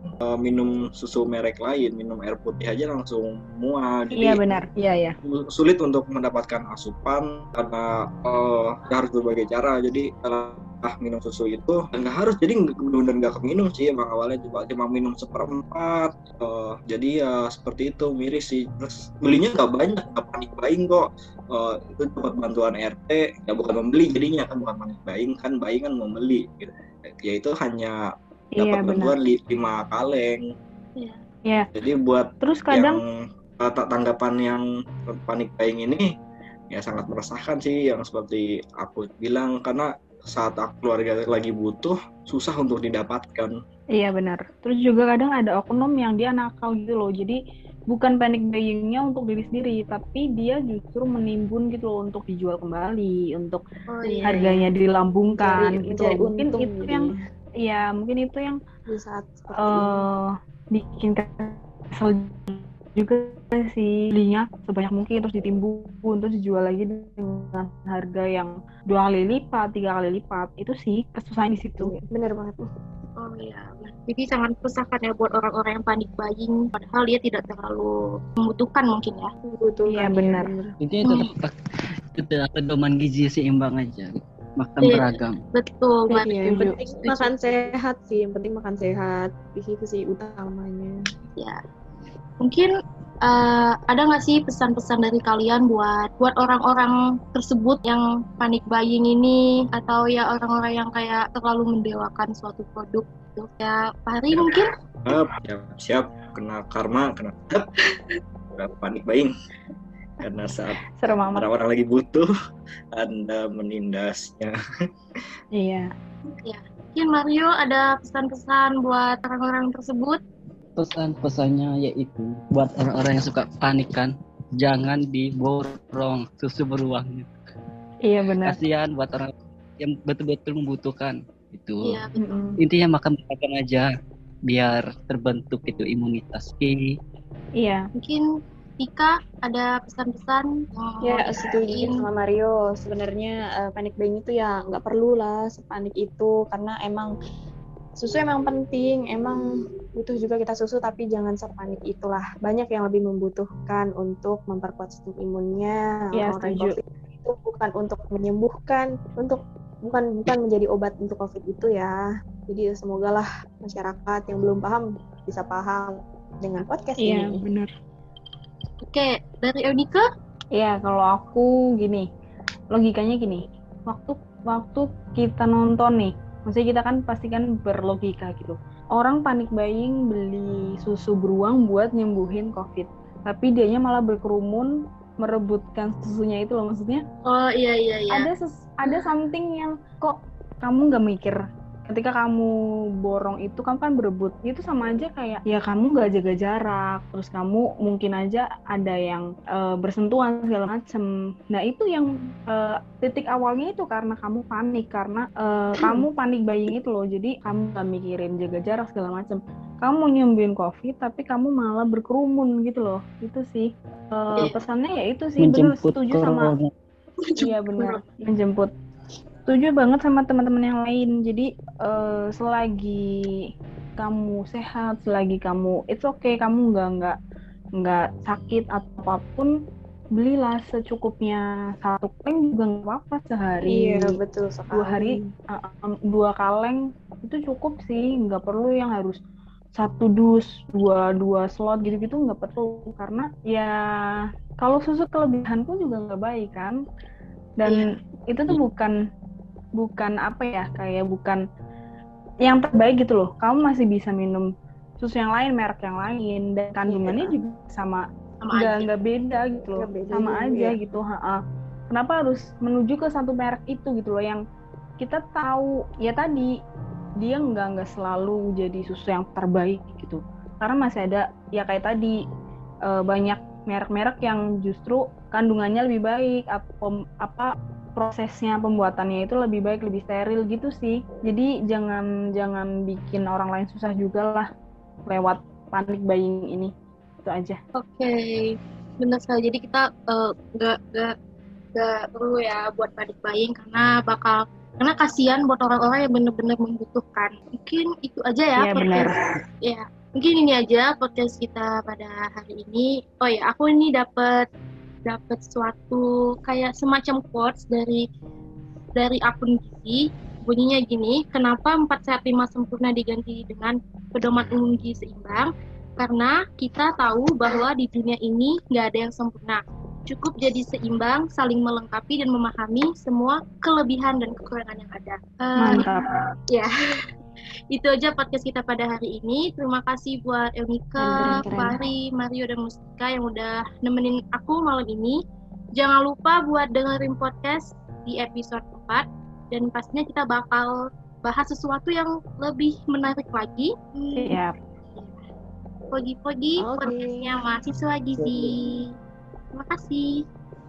uh, minum susu merek lain minum air putih aja langsung mual. Jadi iya benar. Iya ya sulit untuk mendapatkan asupan karena uh, harus berbagai cara. Jadi ah minum susu itu nggak harus jadi benar-benar nggak keminum sih. Emang awalnya cuma cuma minum seperempat uh, jadi ya seperti itu miris sih. Terus belinya nggak banyak nggak panik buying kok uh, itu dapat bantuan RT ya bukan membeli jadinya kan bukan panik buying kan buying kan membeli gitu ya itu hanya iya, dapat iya, bantuan lima kaleng iya. Yeah. jadi buat terus kadang yang, uh, tanggapan yang panik buying ini ya sangat meresahkan sih yang seperti aku bilang karena saat keluarga lagi butuh susah untuk didapatkan. Iya benar. Terus juga kadang ada oknum yang dia nakal gitu loh. Jadi bukan panic buyingnya untuk diri sendiri, tapi dia justru menimbun gitu loh untuk dijual kembali, untuk oh, iya, harganya iya. dilambungkan mencari, gitu. Mencari mungkin itu jadi. yang, ya mungkin itu yang di saat uh, bikin kesel juga sih belinya sebanyak mungkin terus ditimbun terus dijual lagi dengan harga yang dua kali lipat tiga kali lipat itu sih kesusahan di situ iya, bener banget oh iya. Jadi sangat susahkan ya buat orang-orang yang panik buying padahal dia tidak terlalu membutuhkan mungkin ya. Betul iya benar. Intinya tetap tetap pedoman gizi seimbang aja. Makan iya, beragam. betul ya, iya, yang penting makan sehat sih yang penting makan sehat. Di situ sih utamanya. Ya mungkin uh, ada nggak sih pesan-pesan dari kalian buat buat orang-orang tersebut yang panik buying ini? Atau ya orang-orang yang kayak terlalu mendewakan suatu produk gitu? Ya Pak Hari mungkin? Siap siap kena karma kena panik buying. Karena saat orang-orang lagi butuh anda menindasnya. Iya. Ya mungkin Mario ada pesan-pesan buat orang-orang tersebut pesan-pesannya yaitu buat orang-orang yang suka panik kan jangan diborong susu beruang iya benar. Kasihan buat orang yang betul-betul membutuhkan itu iya, intinya makan makan aja biar terbentuk itu imunitas. Iya. Mungkin Tika ada pesan-pesan ya setuju sama Mario. Sebenarnya uh, panik buying itu ya nggak perlu lah sepanik itu karena emang susu emang penting emang butuh juga kita susu tapi jangan sepanik itulah banyak yang lebih membutuhkan untuk memperkuat sistem imunnya ya, setuju. COVID itu bukan untuk menyembuhkan untuk bukan bukan menjadi obat untuk covid itu ya jadi semoga lah masyarakat yang belum paham bisa paham dengan podcast iya, ini. Iya benar. Oke, dari Eunika? Iya, kalau aku gini, logikanya gini. Waktu waktu kita nonton nih, maksudnya kita kan pasti kan berlogika gitu. Orang panik buying beli susu beruang buat nyembuhin COVID, tapi dianya malah berkerumun merebutkan susunya itu loh maksudnya. Oh iya iya iya. Ada ses, ada something yang kok kamu nggak mikir ketika kamu borong itu kamu kan berebut itu sama aja kayak ya kamu gak jaga jarak terus kamu mungkin aja ada yang uh, bersentuhan segala macem. Nah itu yang uh, titik awalnya itu karena kamu panik karena uh, kamu panik buying itu loh. Jadi kamu gak mikirin jaga jarak segala macem. Kamu mau nyembuhin covid tapi kamu malah berkerumun gitu loh. Itu sih. Uh, pesannya ya itu sih. Benar setuju sama iya benar menjemput setuju banget sama teman-teman yang lain. Jadi uh, selagi kamu sehat selagi kamu it's okay kamu nggak nggak nggak sakit atau apa pun belilah secukupnya satu kaleng juga nggak apa-apa sehari. Iya betul sekali. dua hari uh, dua kaleng itu cukup sih. Nggak perlu yang harus satu dus dua dua slot gitu-gitu nggak perlu. Karena ya kalau susu kelebihan pun juga nggak baik kan. Dan iya. itu tuh bukan bukan apa ya kayak bukan yang terbaik gitu loh kamu masih bisa minum susu yang lain merek yang lain dan kandungannya yeah. juga sama nggak nggak beda gitu loh beda sama juga, aja ya. gitu ha -ha. kenapa harus menuju ke satu merek itu gitu loh yang kita tahu ya tadi dia nggak nggak selalu jadi susu yang terbaik gitu karena masih ada ya kayak tadi uh, banyak merek-merek yang justru kandungannya lebih baik apa apa prosesnya pembuatannya itu lebih baik lebih steril gitu sih. Jadi jangan jangan bikin orang lain susah juga lah lewat panik buying ini. Itu aja. Oke okay. benar sekali. Jadi kita eh, nggak uh, nggak nggak perlu ya buat panik buying karena bakal karena kasihan buat orang-orang yang benar-benar membutuhkan. Mungkin itu aja ya ya benar. ya mungkin ini aja podcast kita pada hari ini. Oh ya aku ini dapat dapat suatu kayak semacam quotes dari dari akun gizi bunyinya gini kenapa empat sehat lima sempurna diganti dengan pedoman umum gizi seimbang? Karena kita tahu bahwa di dunia ini nggak ada yang sempurna. Cukup jadi seimbang saling melengkapi dan memahami semua kelebihan dan kekurangan yang ada. Uh, mantap. ya itu aja podcast kita pada hari ini. Terima kasih buat Elmika, Fahri, Mario, dan Mustika yang udah nemenin aku malam ini. Jangan lupa buat dengerin podcast di episode 4 dan pastinya kita bakal bahas sesuatu yang lebih menarik lagi. Siap. Pogi-pogi okay. podcastnya mahasiswa gizi. Terima kasih.